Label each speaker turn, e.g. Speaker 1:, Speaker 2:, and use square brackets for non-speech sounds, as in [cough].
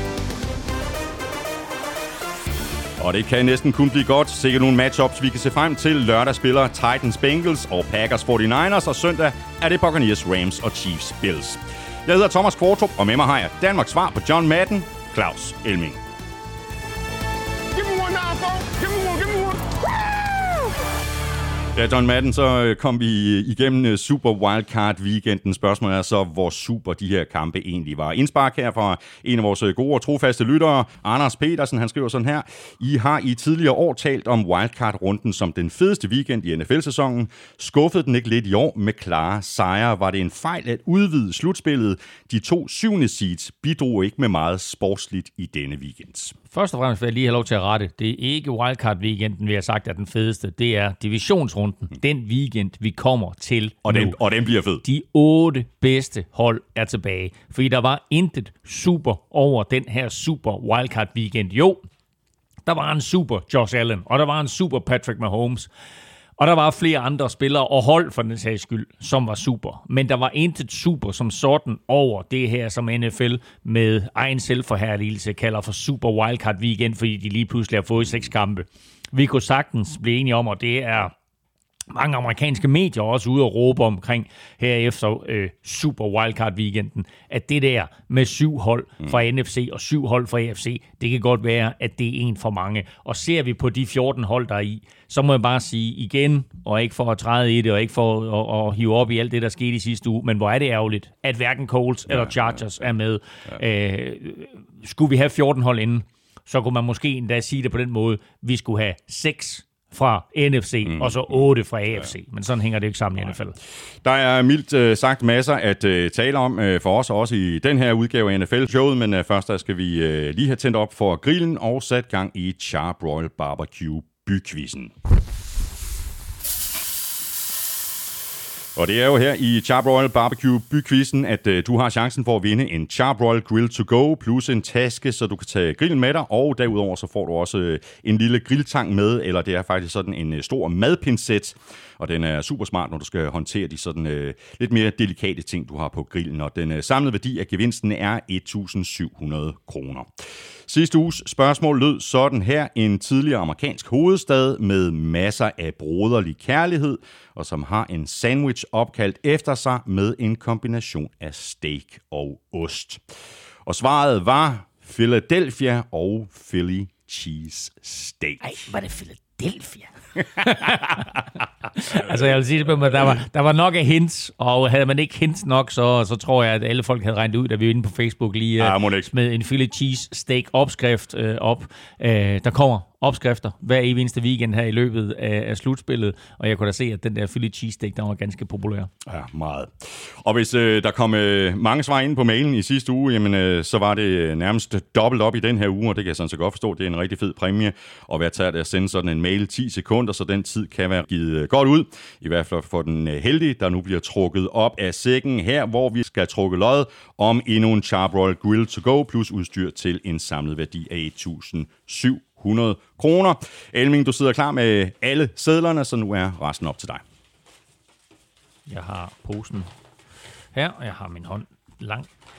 Speaker 1: Og det kan næsten kun blive godt. Sikkert nogle matchups, vi kan se frem til. Lørdag spiller Titans Bengals og Packers 49ers, og søndag er det Buccaneers Rams og Chiefs Bills. Jeg hedder Thomas Kvartrup, og med mig har jeg Danmarks svar på John Madden, Claus Elming.
Speaker 2: Give me one now, folks.
Speaker 1: Ja, John Madden, så øh, kom vi øh, igennem øh, Super Wildcard weekenden. Spørgsmålet er så, hvor super de her kampe egentlig var. Indspark her fra en af vores gode og trofaste lyttere, Anders Petersen, han skriver sådan her. I har i tidligere år talt om Wildcard-runden som den fedeste weekend i NFL-sæsonen. Skuffede den ikke lidt i år med klare sejre? Var det en fejl at udvide slutspillet? De to syvende seeds bidrog ikke med meget sportsligt i denne weekend.
Speaker 3: Først og fremmest vil jeg lige have lov til at rette. Det er ikke wildcard-weekenden, vi har sagt er den fedeste. Det er divisionsrunden. Den weekend, vi kommer til
Speaker 1: Og
Speaker 3: nu.
Speaker 1: den, og den bliver fed.
Speaker 3: De otte bedste hold er tilbage. Fordi der var intet super over den her super wildcard weekend. Jo, der var en super Josh Allen, og der var en super Patrick Mahomes. Og der var flere andre spillere og hold for den sags skyld, som var super. Men der var intet super som sådan over det her, som NFL med egen selvforherligelse kalder for Super Wildcard Weekend, fordi de lige pludselig har fået seks kampe. Vi kunne sagtens blive enige om, og det er mange amerikanske medier også ude og råbe omkring her efter øh, Super Wildcard weekenden, at det der med syv hold fra mm. NFC og syv hold fra AFC, det kan godt være, at det er en for mange. Og ser vi på de 14 hold, der er i, så må jeg bare sige igen, og ikke for at træde i det, og ikke for at, at hive op i alt det, der skete i sidste uge, men hvor er det ærgerligt, at hverken Colts eller Chargers er med. Ja. Øh, skulle vi have 14 hold inden, så kunne man måske endda sige det på den måde, vi skulle have seks fra NFC, mm. og så 8 fra AFC. Ja. Men sådan hænger det ikke sammen i NFL.
Speaker 1: Der er mildt uh, sagt masser at uh, tale om uh, for os, også i den her udgave af NFL-showet, men uh, først der skal vi uh, lige have tændt op for grillen og sat gang i Charbroil Barbecue bykvisten. Og det er jo her i Charbroil Barbecue bykvisten, at øh, du har chancen for at vinde en Charbroil Grill to go, plus en taske, så du kan tage grillen med dig, og derudover så får du også øh, en lille grilltang med, eller det er faktisk sådan en øh, stor madpincet, og den er super smart, når du skal håndtere de sådan øh, lidt mere delikate ting, du har på grillen, og den øh, samlede værdi af gevinsten er 1.700 kroner. Sidste uges spørgsmål lød sådan her. En tidligere amerikansk hovedstad med masser af broderlig kærlighed, og som har en sandwich opkaldt efter sig med en kombination af steak og ost. Og svaret var Philadelphia og Philly cheese steak.
Speaker 3: Ej, var det Philadelphia? [laughs] altså jeg vil sige det på mig, der var, der var nok af hints, og havde man ikke hints nok, så, så tror jeg, at alle folk havde regnet ud, da vi var inde på Facebook lige
Speaker 1: Ja,
Speaker 3: uh, med en Philly cheese steak opskrift uh, op. Uh, der kommer opskrifter hver evig eneste weekend her i løbet af, af slutspillet, og jeg kunne da se, at den der Philly cheesesteak, der var ganske populær.
Speaker 1: Ja, meget. Og hvis øh, der kom øh, mange svar ind på mailen i sidste uge, jamen, øh, så var det øh, nærmest dobbelt op i den her uge, og det kan jeg sådan så godt forstå. Det er en rigtig fed præmie, at være tager at sende sådan en mail 10 sekunder, så den tid kan være givet øh, godt ud. I hvert fald for den øh, heldige, der nu bliver trukket op af sækken her, hvor vi skal trukke lod om endnu en Charbroil Grill to go, plus udstyr til en samlet værdi af 1.700 100 kroner. Elming, du sidder klar med alle sædlerne, så nu er resten op til dig.
Speaker 3: Jeg har posen her, og jeg har min hånd langt